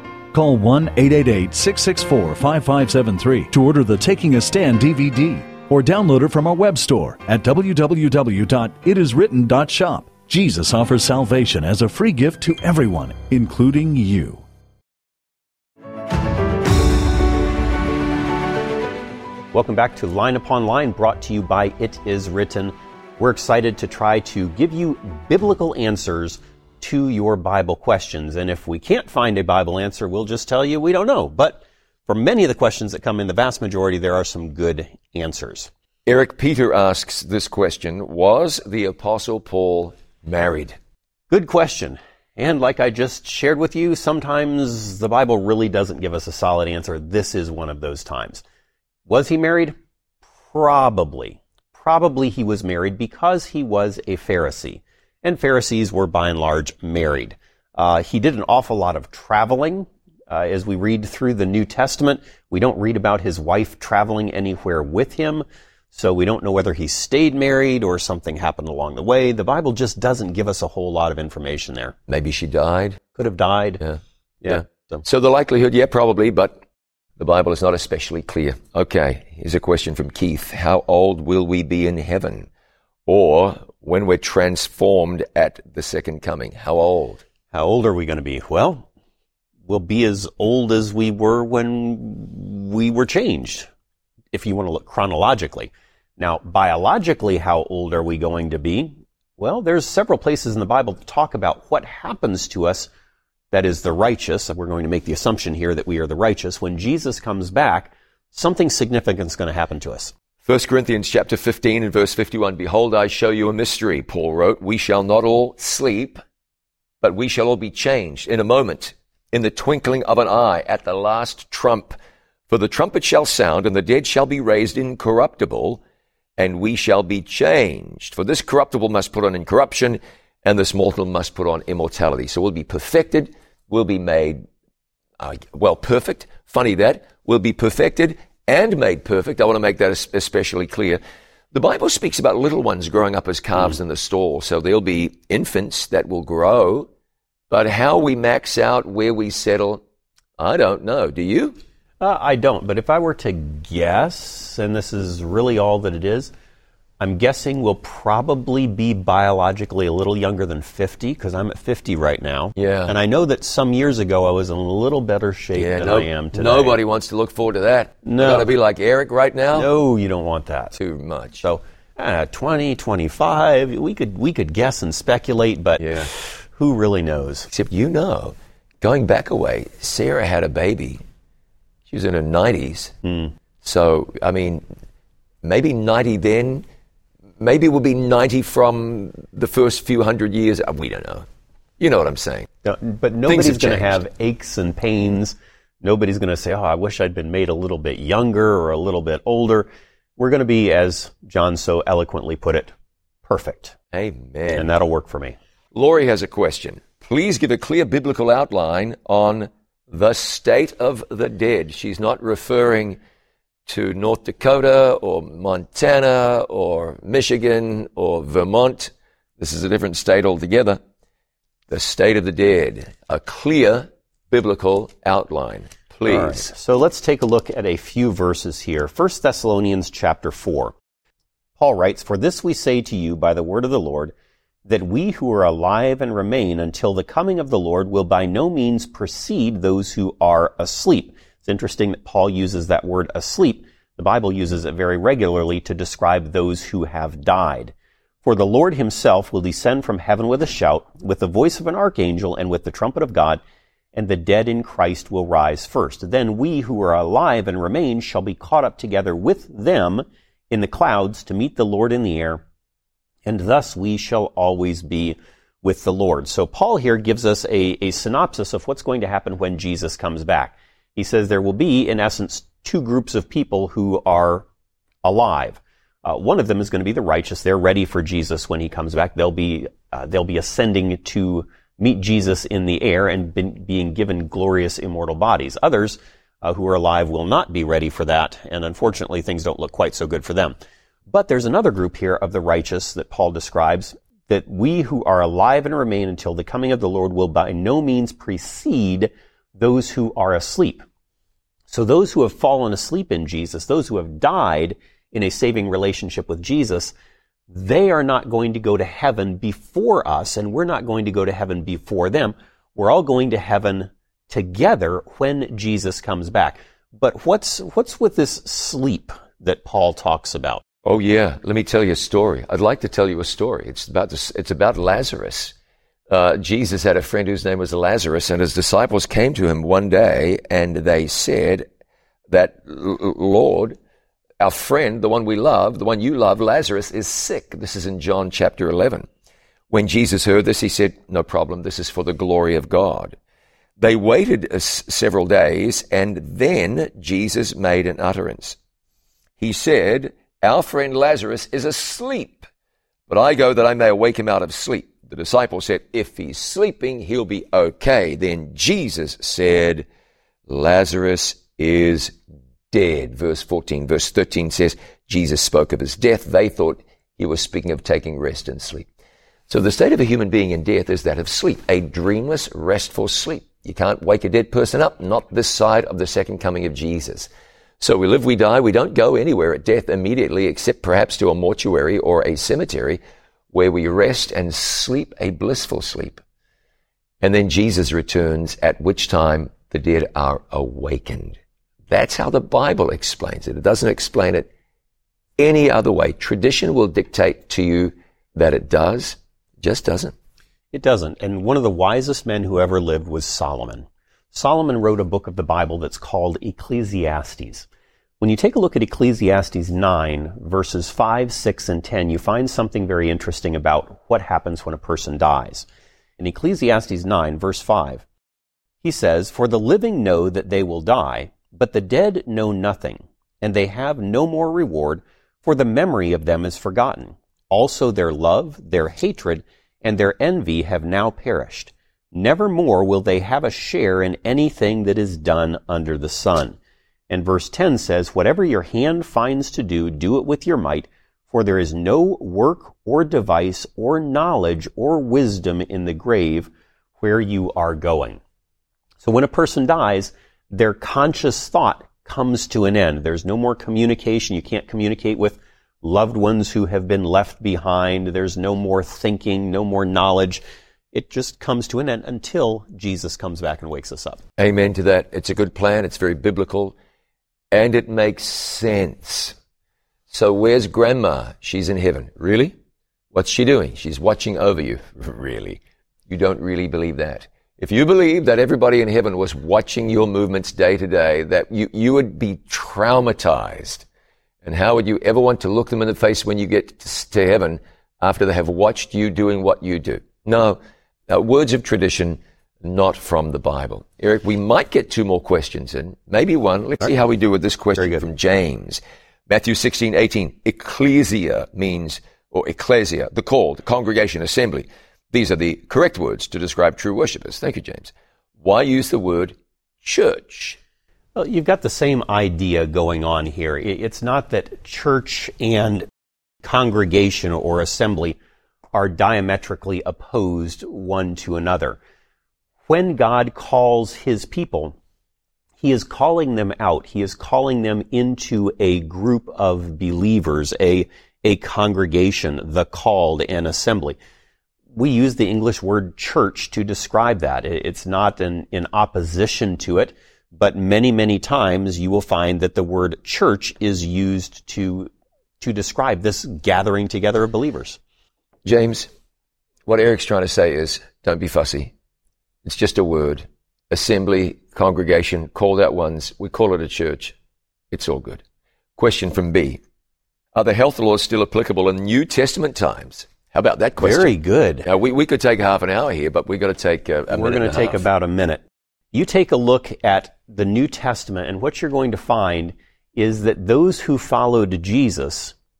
Call 1 888 664 5573 to order the Taking a Stand DVD or download it from our web store at www.itiswritten.shop. Jesus offers salvation as a free gift to everyone, including you. Welcome back to Line Upon Line, brought to you by It Is Written. We're excited to try to give you biblical answers to your Bible questions. And if we can't find a Bible answer, we'll just tell you we don't know. But for many of the questions that come in, the vast majority, there are some good answers. Eric Peter asks this question Was the Apostle Paul married? Good question. And like I just shared with you, sometimes the Bible really doesn't give us a solid answer. This is one of those times. Was he married? Probably. Probably he was married because he was a Pharisee. And Pharisees were by and large married. Uh, he did an awful lot of traveling. Uh, as we read through the New Testament, we don't read about his wife traveling anywhere with him. So we don't know whether he stayed married or something happened along the way. The Bible just doesn't give us a whole lot of information there. Maybe she died. Could have died. Yeah. Yeah. Yeah. So, So the likelihood, yeah, probably, but the Bible is not especially clear. Okay, here's a question from Keith. How old will we be in heaven? Or when we're transformed at the second coming? How old? how old are we going to be? Well, we'll be as old as we were when we were changed, if you want to look chronologically. Now, biologically, how old are we going to be? Well, there's several places in the Bible that talk about what happens to us that is the righteous. We're going to make the assumption here that we are the righteous. When Jesus comes back, something significant is going to happen to us. 1 Corinthians chapter 15 and verse 51. Behold, I show you a mystery, Paul wrote. We shall not all sleep, but we shall all be changed in a moment, in the twinkling of an eye, at the last trump. For the trumpet shall sound, and the dead shall be raised incorruptible, and we shall be changed. For this corruptible must put on incorruption, and this mortal must put on immortality. So we'll be perfected, we'll be made, uh, well, perfect. Funny that. We'll be perfected and made perfect. I want to make that especially clear. The Bible speaks about little ones growing up as calves in the stall. So there'll be infants that will grow, but how we max out, where we settle, I don't know. Do you? Uh, I don't, but if I were to guess, and this is really all that it is, I'm guessing we'll probably be biologically a little younger than 50 because I'm at 50 right now. Yeah. And I know that some years ago I was in a little better shape than no- I am today. nobody wants to look forward to that. No. Got to be like Eric right now? No, you don't want that. Too much. So, uh, 20, 25, we could we could guess and speculate, but Yeah. who really knows? Except you know, going back away, Sarah had a baby. She was in her 90s. So, I mean, maybe 90 then. Maybe we'll be 90 from the first few hundred years. Uh, We don't know. You know what I'm saying. No, but nobody's going to have aches and pains. Nobody's going to say, "Oh, I wish I'd been made a little bit younger or a little bit older." We're going to be, as John so eloquently put it, perfect, Amen. and that'll work for me. Lori has a question. please give a clear biblical outline on the state of the dead. She's not referring to North Dakota or Montana or Michigan or Vermont. This is a different state altogether. The state of the dead. A clear biblical outline. Please. So let's take a look at a few verses here. 1 Thessalonians chapter 4. Paul writes, For this we say to you by the word of the Lord, that we who are alive and remain until the coming of the Lord will by no means precede those who are asleep. It's interesting that Paul uses that word asleep. The Bible uses it very regularly to describe those who have died. For the Lord himself will descend from heaven with a shout, with the voice of an archangel, and with the trumpet of God, and the dead in Christ will rise first. Then we who are alive and remain shall be caught up together with them in the clouds to meet the Lord in the air and thus we shall always be with the Lord. So Paul here gives us a, a synopsis of what's going to happen when Jesus comes back. He says there will be, in essence, two groups of people who are alive. Uh, one of them is going to be the righteous. They're ready for Jesus when he comes back. They'll be uh, they'll be ascending to meet Jesus in the air and been, being given glorious immortal bodies. Others uh, who are alive will not be ready for that, and unfortunately, things don't look quite so good for them. But there's another group here of the righteous that Paul describes that we who are alive and remain until the coming of the Lord will by no means precede those who are asleep. So those who have fallen asleep in Jesus, those who have died in a saving relationship with Jesus, they are not going to go to heaven before us, and we're not going to go to heaven before them. We're all going to heaven together when Jesus comes back. But what's, what's with this sleep that Paul talks about? Oh yeah, let me tell you a story. I'd like to tell you a story. It's about this, it's about Lazarus. Uh, Jesus had a friend whose name was Lazarus, and his disciples came to him one day, and they said that Lord, our friend, the one we love, the one you love, Lazarus, is sick. This is in John chapter eleven. When Jesus heard this, he said, "No problem. This is for the glory of God." They waited uh, several days, and then Jesus made an utterance. He said our friend Lazarus is asleep, but I go that I may awake him out of sleep. The disciple said, If he's sleeping, he'll be okay. Then Jesus said, Lazarus is dead. Verse 14. Verse 13 says, Jesus spoke of his death. They thought he was speaking of taking rest and sleep. So the state of a human being in death is that of sleep, a dreamless, restful sleep. You can't wake a dead person up, not this side of the second coming of Jesus. So we live, we die, we don't go anywhere at death immediately except perhaps to a mortuary or a cemetery where we rest and sleep a blissful sleep. And then Jesus returns at which time the dead are awakened. That's how the Bible explains it. It doesn't explain it any other way. Tradition will dictate to you that it does, just doesn't. It doesn't. And one of the wisest men who ever lived was Solomon. Solomon wrote a book of the Bible that's called Ecclesiastes. When you take a look at Ecclesiastes 9, verses 5, 6, and 10, you find something very interesting about what happens when a person dies. In Ecclesiastes 9, verse 5, he says, For the living know that they will die, but the dead know nothing, and they have no more reward, for the memory of them is forgotten. Also their love, their hatred, and their envy have now perished. Never more will they have a share in anything that is done under the sun. And verse 10 says, Whatever your hand finds to do, do it with your might, for there is no work or device or knowledge or wisdom in the grave where you are going. So when a person dies, their conscious thought comes to an end. There's no more communication. You can't communicate with loved ones who have been left behind. There's no more thinking, no more knowledge it just comes to an end until Jesus comes back and wakes us up. Amen to that. It's a good plan. It's very biblical and it makes sense. So where's grandma? She's in heaven. Really? What's she doing? She's watching over you. really? You don't really believe that. If you believe that everybody in heaven was watching your movements day to day, that you, you would be traumatized. And how would you ever want to look them in the face when you get to heaven after they have watched you doing what you do? No, uh, words of tradition, not from the Bible. Eric, we might get two more questions in, maybe one. Let's see how we do with this question from James. Matthew 16, 18. Ecclesia means, or ecclesia, the called, congregation, assembly. These are the correct words to describe true worshippers. Thank you, James. Why use the word church? Well, you've got the same idea going on here. It's not that church and congregation or assembly are diametrically opposed one to another. When God calls his people, he is calling them out. He is calling them into a group of believers, a, a congregation, the called, an assembly. We use the English word church to describe that. It's not in, in opposition to it, but many, many times you will find that the word church is used to, to describe this gathering together of believers. James, what Eric's trying to say is don't be fussy. It's just a word. Assembly, congregation, called out ones. We call it a church. It's all good. Question from B. Are the health laws still applicable in New Testament times? How about that question? Very good. Now, we, we could take half an hour here, but we've got to take a, a We're going to take half. about a minute. You take a look at the New Testament, and what you're going to find is that those who followed Jesus